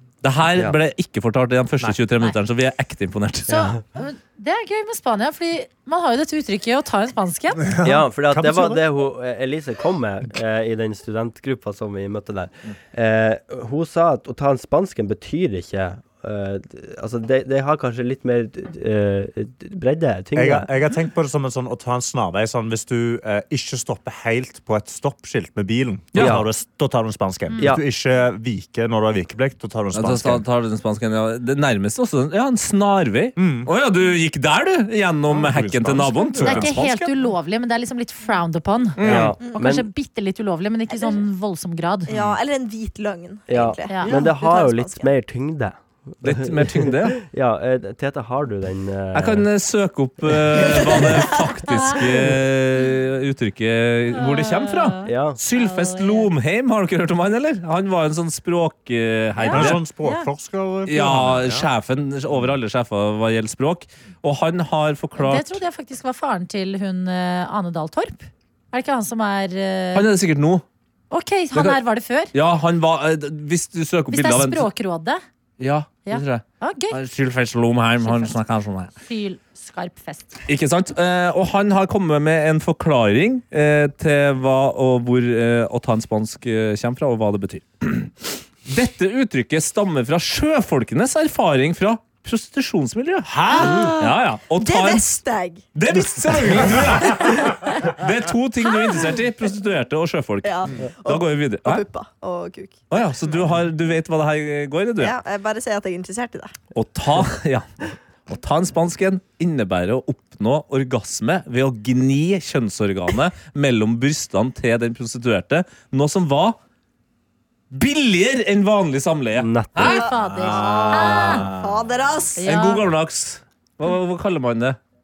Det her Ja. ble ikke fortalt i de første Nei. 23 minuttene, så vi er ekte imponert. Så men det er gøy med Spania, fordi man har jo dette uttrykket å ta en spansk en. Ja, for Hva det betyr var det? det hun, eh, Elise kom med eh, i den studentgruppa som vi møtte der. Mm. Eh, hun sa at å ta en spansken betyr ikke eh, d- altså, det, det har kanskje litt mer eh, bredde, Jeg, tyngde. har- jeg har tenkt på det som en sånn, å ta en snarvei. Sånn, hvis du eh, ikke stopper helt på et stoppskilt med bilen, Ja. da, tar du, da tar du en spansk en. Ja. Hvis du ikke viker når du har vikeplikt, da tar du en Mm. Ja, da spansk tar- en. tar du den spansken, ja. Det nærmeste også ja, en snarvei. Å ja, du gikk der, du! Gjennom Ja, hekken til spansk. naboen. Det Tok er en ikke spansk, helt ulovlig, men det er liksom litt frowned upon. Ja, Mm. Og men- kanskje bitte litt ulovlig, men ikke i sånn voldsom grad. Ja, eller en hvit løgn, Ja, egentlig. Ja. men det Du tar har jo en litt spanske. mer tyngde. Litt mer tyngde. ja. Ja, eh, Tete, har du den? eh, Jeg kan eh, søke opp eh, hva det faktiske eh, uttrykket Hvor det kommer fra. Ja. Sylfest Lomheim, har dere hørt om han, eller? Han var en sånn Han er språkherre. sånn språkforsker. eh, Ja, sjefen over alle sjefer hva gjelder språk. Og han har Det forklart trodde jeg faktisk var faren til hun eh, Ane Dahl Torp. Er det ikke han som er eh, Han er det sikkert nå. Ok, han her var det før. Ja, han var eh, d- Hvis du søker opp Hvis det bilde av er en Språkrådet. Ja, Ja. det tror jeg. Ja, gøy. Sylfest Lomheim, han Sylfest. snakker sånn her. Fyl, skarp fest. Ikke sant? Eh, og han har kommet med en forklaring eh, til hva og hvor eh, å ta en spansk eh, kommer fra, og hva det betyr. Dette uttrykket stammer fra sjøfolkenes erfaring fra prostitusjonsmiljø. Hæ? Ja, ja. Og Det ta en, visste jeg! det visste selvfølgelig du! ja. Det er to ting du er interessert i. Prostituerte og sjøfolk. Ja. Da går vi videre. Og Hæ? pupper og kuk. Å ja, så du, har, du vet hva det her går i, du? Ja, jeg bare sier at jeg er interessert i det. Å ta, ja. å ta en spansk en innebærer å oppnå orgasme ved å gni kjønnsorganet mellom brystene til den prostituerte, noe som var billigere enn vanlig samleie. Nettopp. Fy fader. Fader, ass! Ja. Ah! En god gammeldags hva, hva kaller man det?